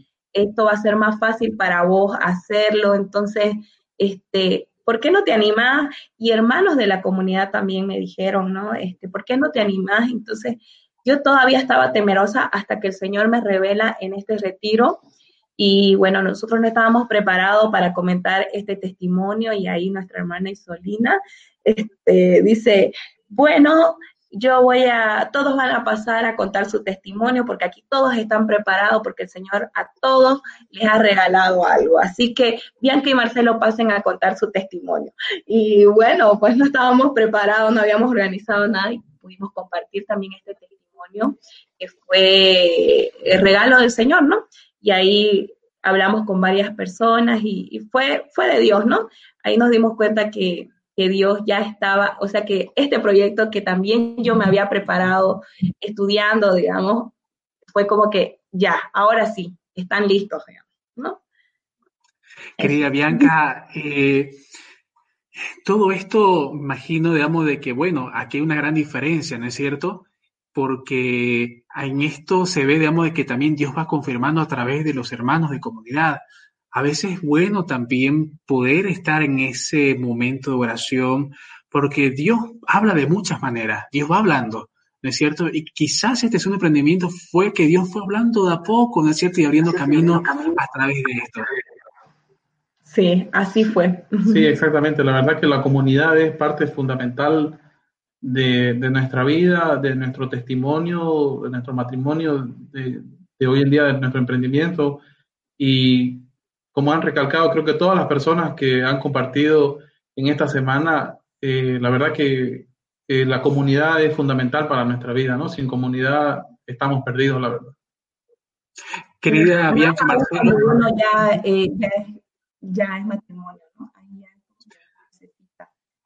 Esto va a ser más fácil para vos hacerlo. Entonces, este, ¿por qué no te animás? Y hermanos de la comunidad también me dijeron, ¿no? Este, ¿por qué no te animás? Entonces, yo todavía estaba temerosa hasta que el Señor me revela en este retiro. Y bueno, nosotros no estábamos preparados para comentar este testimonio y ahí nuestra hermana Isolina este, dice, bueno, yo voy a, todos van a pasar a contar su testimonio porque aquí todos están preparados porque el Señor a todos les ha regalado algo. Así que Bianca y Marcelo pasen a contar su testimonio. Y bueno, pues no estábamos preparados, no habíamos organizado nada y pudimos compartir también este testimonio que fue el regalo del Señor, ¿no? Y ahí hablamos con varias personas y, y fue, fue de Dios, ¿no? Ahí nos dimos cuenta que que Dios ya estaba, o sea que este proyecto que también yo me había preparado estudiando, digamos, fue como que ya, ahora sí, están listos, digamos, ¿no? Querida Bianca, eh, todo esto, imagino, digamos, de que, bueno, aquí hay una gran diferencia, ¿no es cierto? Porque en esto se ve, digamos, de que también Dios va confirmando a través de los hermanos de comunidad a veces es bueno también poder estar en ese momento de oración, porque Dios habla de muchas maneras, Dios va hablando, ¿no es cierto? Y quizás este segundo emprendimiento fue que Dios fue hablando de a poco, ¿no es cierto? Y abriendo camino a través de esto. Sí, así fue. Sí, exactamente. La verdad que la comunidad es parte fundamental de, nuestra vida, de nuestro testimonio, de nuestro matrimonio, de, de hoy en día, de nuestro emprendimiento. Y como han recalcado, creo que todas las personas que han compartido en esta semana, eh, la verdad que la comunidad es fundamental para nuestra vida, ¿no? Sin comunidad estamos perdidos, la verdad. Querida Bianca Marcelo. Uno ya, eh, ya, es, matrimonio, ¿no? Ahí ya necesita,